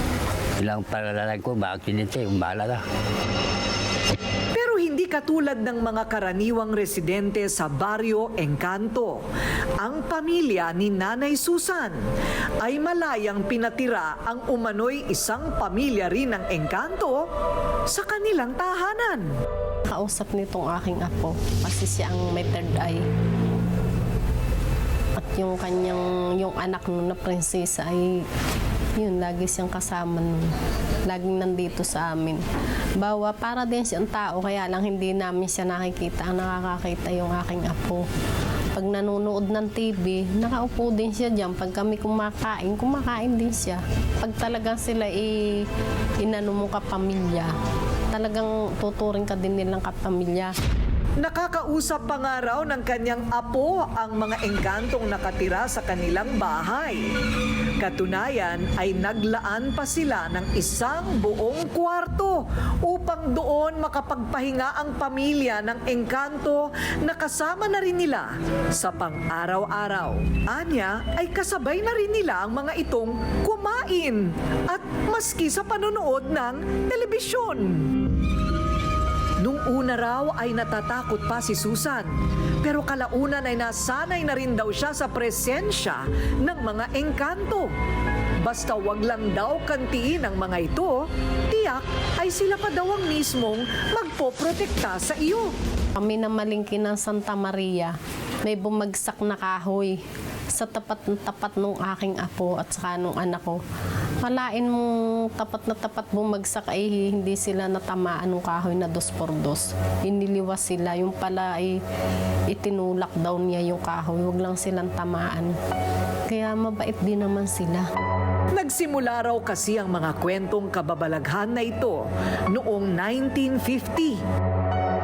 Ilang palalag ko, maaksidente, umbala ka. Pero hindi katulad ng mga karaniwang residente sa baryo Encanto. Ang pamilya ni Nanay Susan ay malayang pinatira ang umano'y isang pamilya rin ng Encanto sa kanilang tahanan. Kausap nitong aking apo kasi siya ang may third eye. At yung kanyang, yung anak nun na prinsesa ay yun, lagi siyang kasama nun. Laging nandito sa amin. Bawa, para din siyang tao, kaya lang hindi namin siya nakikita. Ang nakakakita yung aking apo. Pag nanonood ng TV, nakaupo din siya dyan. Pag kami kumakain, kumakain din siya. Pag talagang sila i inano mo kapamilya, talagang tuturing ka din nilang kapamilya. Nakakausap pa nga raw ng kanyang apo ang mga engkantong nakatira sa kanilang bahay. Katunayan ay naglaan pa sila ng isang buong kwarto upang doon makapagpahinga ang pamilya ng engkanto na kasama na rin nila sa pang-araw-araw. Anya ay kasabay na rin nila ang mga itong kumain at maski sa panonood ng telebisyon. Una raw ay natatakot pa si Susan. Pero kalaunan ay nasanay na rin daw siya sa presensya ng mga engkanto. Basta wag lang daw kantiin ang mga ito, tiyak ay sila pa daw ang mismong magpoprotekta sa iyo. Kami na malingki ng Santa Maria, may bumagsak na kahoy sa tapat na tapat nung aking apo at saka nung anak ko. Kalain mong tapat na tapat bumagsak ay hindi sila natamaan ng kahoy na dos por dos. Iniliwas sila. Yung pala ay itinulak daw niya yung kahoy. Huwag lang silang tamaan. Kaya mabait din naman sila. Nagsimula raw kasi ang mga kwentong kababalaghan na ito noong 1950